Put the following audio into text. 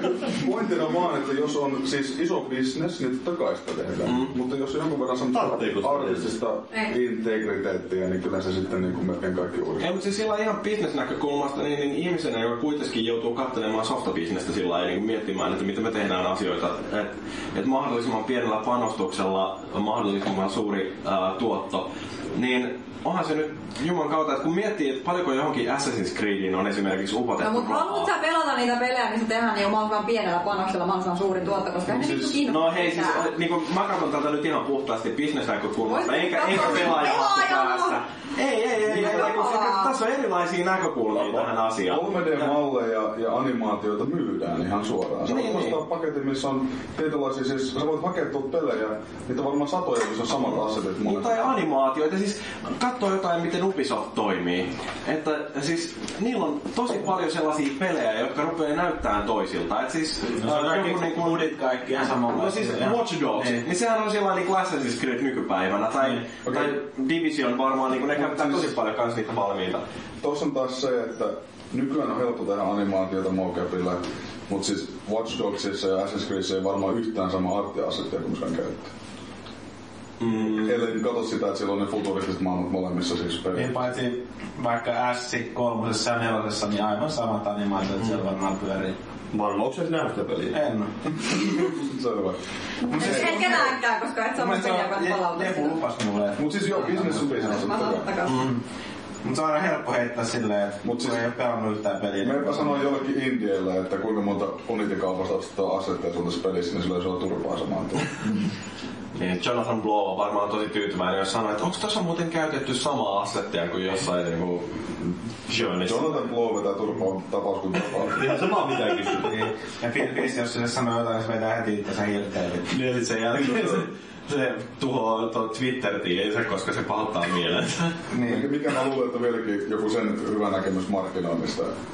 Pointtina vaan, että jos on siis iso bisnes, niin totta kai sitä tehdään. Mm. Mutta jos jonkun verran Tarttiiko sitä sanotaan artistista Ei. integriteettiä, niin kyllä se sitten niin kuin melkein kaikki uudet. Ei, mutta siis sillä ihan bisnesnäkökulmasta, niin, niin ihmisenä, joka kuitenkin joutuu katselemaan softabisnestä sillä lailla, niin miettimään, että miten me tehdään asioita, että et mahdollisimman pienellä panostuksella mahdollisimman suuri ää, tuotto, niin onhan se nyt juman kautta, että kun miettii, että paljonko johonkin Assassin's Creediin on esimerkiksi No upotettu mut haluut sä pelata niitä pelejä, niin se tehdään niin mahdollisimman pienellä panoksella mahdollisimman suuri tuotto, koska hän siis, ei No hei, siis niin kuin, mä katson tätä nyt ihan puhtaasti bisnesnäkökulmasta, Voisit enkä, enkä katsoa pelaaja pelaajana. päästä. Ei, ei, ei, ei, ei, kun se- Pelaa. tässä on erilaisia näkökulmia tähän asiaan. 3D-malleja ja animaatioita myydään ihan suoraan. Sä voit Niin, ostaa paketin, missä on tietynlaisia, siis sä voit hakea tuolta pelejä, niitä on varmaan satoja, missä on samat assetit Niin, monet. tai animaatioita, siis katso jotain, miten Ubisoft toimii. Että siis niillä on tosi paljon sellaisia pelejä, jotka rupeaa näyttämään toisilta. Et siis, No, se on äh, kaikki joku niinku- kudit kaikki ihan samanlaisia. No siis Ja- Watch Dogs, Ei. niin sehän on sellainen niin Assassin's Creed nykypäivänä. Tai, Okei. tai Division varmaan, niin ne käyttää siis- tosi paljon kans niitä valmiita. Tuossa on taas se, että nykyään on helppo tehdä animaatiota mocapilla, mutta siis Watch Dogsissa ja Assassin's Creedissä ei varmaan yhtään sama arttiasettia kuin sen käyttää. Mm. Ellei nyt kato sitä, että siellä on ne futuristiset maailmat molemmissa siis Niin peleissä. paitsi vaikka S kolmosessa ja nelosessa, niin aivan samat animaatiot siellä varmaan pyörii. Varmaan onko se näystä peliä? En oo. Selvä. siis- Ei kenäänkään, koska et saa mun Mun se on, peliä Je- palauttaa Jepu sitä. lupas mulle. Mut siis joo, business on business. totta Mä sanon kai. takas. Mut se on aina helppo heittää silleen, että Mut mut siis- ei oo pelannut yhtään peliä. Meipä sanoin jollekin Indielle, että kuinka monta unitikaupasta ostetaan asetteja sun tässä pelissä, niin sillä ei saa turpaa samaan tien. Niin Jonathan Blow on varmaan tosi tyytyväinen, jos sanoo, että onko tässä muuten käytetty samaa assettia kuin jossain niinku... Journeyssa. Jonathan Blow vetää turpaa tapaus kuin tapaus. Ihan sama mitä kysyt. Niin. Ja Phil Fish, jos sille sanoo jotain, se vetää heti itsensä hirteelle. Ja sit Niin, sen jälkeen se, se tuhoaa tuon Twitter-tiilinsä, koska se pahoittaa mielensä. Mikä- Niin. Mikä mä luulen, että vieläkin joku sen hyvä näkemys markkinoinnista.